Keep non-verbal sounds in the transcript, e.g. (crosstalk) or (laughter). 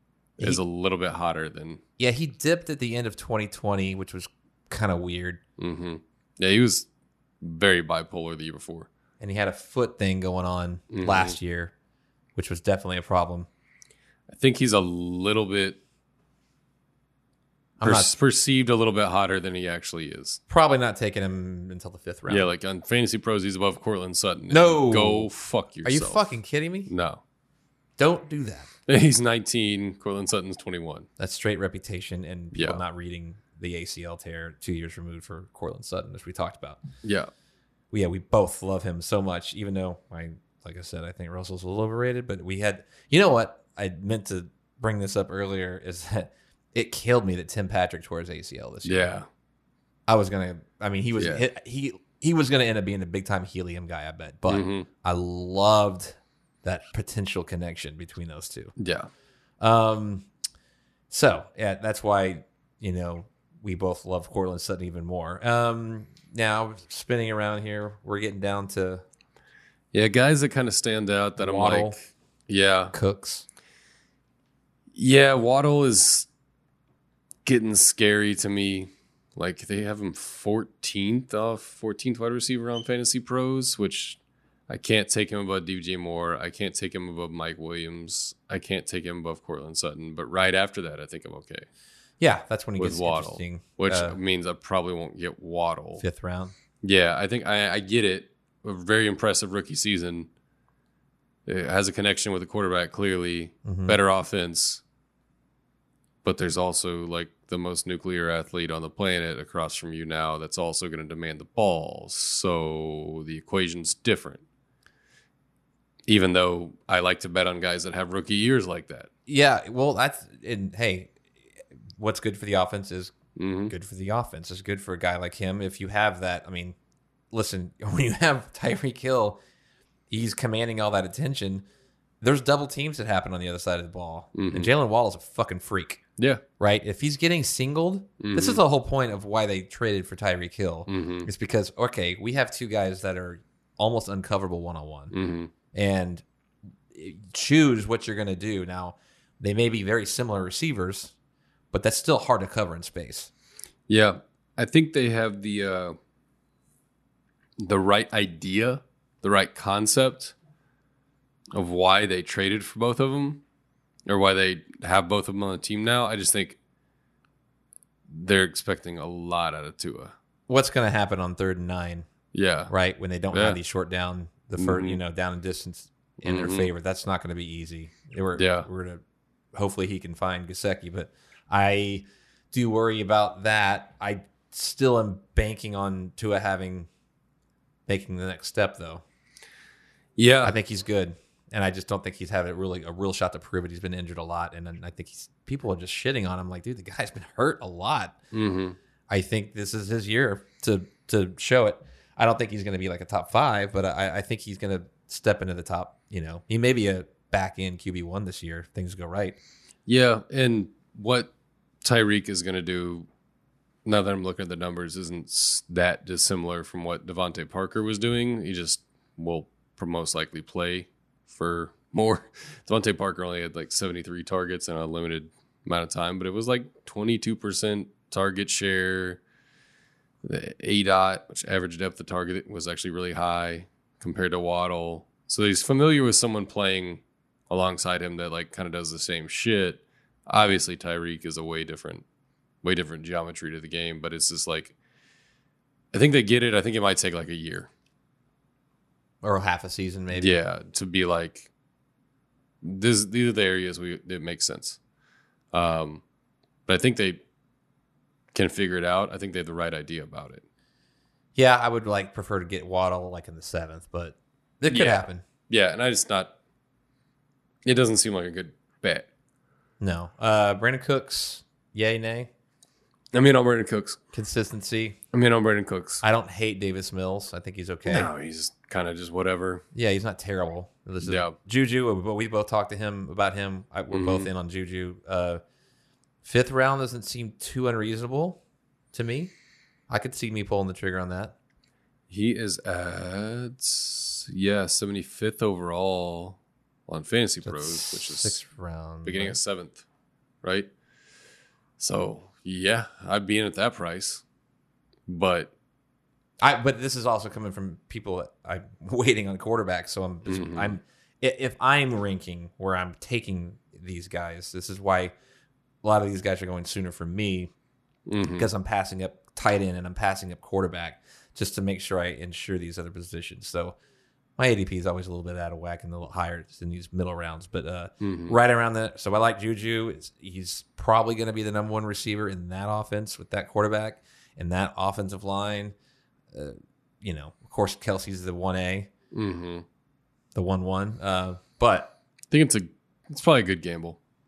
is a little bit hotter than. Yeah, he dipped at the end of 2020, which was kind of weird. hmm Yeah, he was very bipolar the year before. and he had a foot thing going on Mm-hmm. last year, which was definitely a problem. I think he's a little bit I'm per- not perceived a little bit hotter than he actually is. probably not taking him until the fifth round. Yeah, like on Fantasy Pros, he's above Cortland Sutton. No. Go fuck Are yourself. you fucking kidding me? No. Don't do (laughs) that. He's 19. Cortland Sutton's 21. That's straight reputation and people Yeah. not reading the ACL tear two years removed for Cortland Sutton, which we talked about. Yeah. We, yeah, we both love him so much, even though I, like I said, I think Russell's a little overrated. But we had, you know what? I meant to bring this up earlier is that it killed me that Tim Patrick tore his ACL this year. Yeah. I was gonna. I mean, he was Yeah. he, he he was gonna end up being a big time helium guy. I bet, but Mhm. I loved that potential connection between those two. Yeah. Um, so yeah, that's why you know we both love Cortland Sutton even more. Um, now spinning around here, we're getting down to Yeah, guys that kind of stand out that I'm Waddle. like, yeah, Cooks. yeah. Waddle is getting scary to me. Like they have him 14th off 14th wide receiver on Fantasy Pros, which I can't take him above DJ Moore. I can't take him above Mike Williams. I can't take him above Cortland Sutton. But right after that, I think I'm okay Yeah, that's when he with gets Waddle, interesting. which uh, means I probably won't get Waddle. fifth round. Yeah, I think I, I get it. A very impressive rookie season. It has a connection with the quarterback, clearly. Better offense. But there's also like the most nuclear athlete on the planet across from you now that's also going to demand the ball. So the equation's different. Even though I like to bet on guys that have rookie years like that. Yeah, well, that's and hey, what's good for the offense is Mm-hmm. good for the offense. It's good for a guy like him if you have that. I mean, listen, (laughs) when you have Tyreek Hill, he's commanding all that attention. There's double teams that happen on the other side of the ball, and Jalen Wall is a fucking freak, Yeah. right? If he's getting singled, this is the whole point of why they traded for Tyreek Hill. Mm-hmm. It's because okay, we have two guys that are almost uncoverable one on one Mm-hmm. and choose what you're going to do. Now, they may be very similar receivers, but that's still hard to cover in space. Yeah, I think they have the uh, the right idea, the right concept of why they traded for both of them, or why they have both of them on the team now. I just think they're expecting a lot out of Tua. What's going to happen on third and nine, Yeah, right? When they don't Yeah. have these short down, the 1st you know, down and distance in Mhm. their favor. That's not going to be easy. They were, Yeah. we're going to, hopefully he can find Gasecki, but I do worry about that. I still am banking on Tua having, making the next step though. yeah. I think he's good, and I just don't think he's had a really a real shot to prove it. He's been injured a lot, and then I think he's people are just shitting on him. Like, dude, the guy's been hurt a lot. Mhm. I think this is his year to to show it. I don't think he's going to be like a top five, but I, I think he's going to step into the top. You know, he may be a back end QB one this year. if Things go right. Yeah, and what Tyreek is going to do now that I'm looking at the numbers isn't s- that dissimilar from what Devontae Parker was doing. He just will pr- most likely play for more. (laughs) Devontae Parker only had like 73 targets in a limited amount of time, but it was like 22% target share. The A dot, which average depth of target was actually really high compared to Waddle. So he's familiar with someone playing alongside him that like kind of does the same shit. Obviously, Tyreek is a way different, way different geometry to the game, but it's just like I think they get it. I think it might take like a year, Or half a season, maybe. yeah, to be like this. These are the areas we it makes sense. Um, but I think they can figure it out. I think they have the right idea about it. Yeah, I would like prefer to get Waddle like in the seventh, but it could Yeah. happen. Yeah, and I just not. It doesn't seem like a good bet. No, uh, Brandon Cooks, yay nay, I mean, on Brandon Cooks. consistency. I mean, on Brandon Cooks. I don't hate Davis Mills. I think he's okay. No, he's kind of just whatever. Yeah, he's not terrible. This is Yeah. Juju, but we both talked to him about him. I, we're Mm-hmm. both in on Juju. Uh, fifth round doesn't seem too unreasonable to me. I could see me pulling the trigger on that. He is at yeah, seventy fifth overall on Fantasy Pros, which is sixth round. beginning right? of seventh, right? So yeah, I'd be in at that price, but I, but this is also coming from people that I'm (laughs) waiting on quarterbacks. So I'm, just, I'm, i- if I'm ranking where I'm taking these guys, this is why a lot of these guys are going sooner for me because I'm passing up tight end and I'm passing up quarterback just to make sure I ensure these other positions. So my ADP is always a little bit out of whack and a little higher in these middle rounds, but uh, right around that. So I like Juju. It's, he's probably going to be the number one receiver in that offense with that quarterback and that offensive line you know, of course, Kelsey's the one A, Mm-hmm. mhm. the one one. Uh, but I think it's a it's probably a good gamble.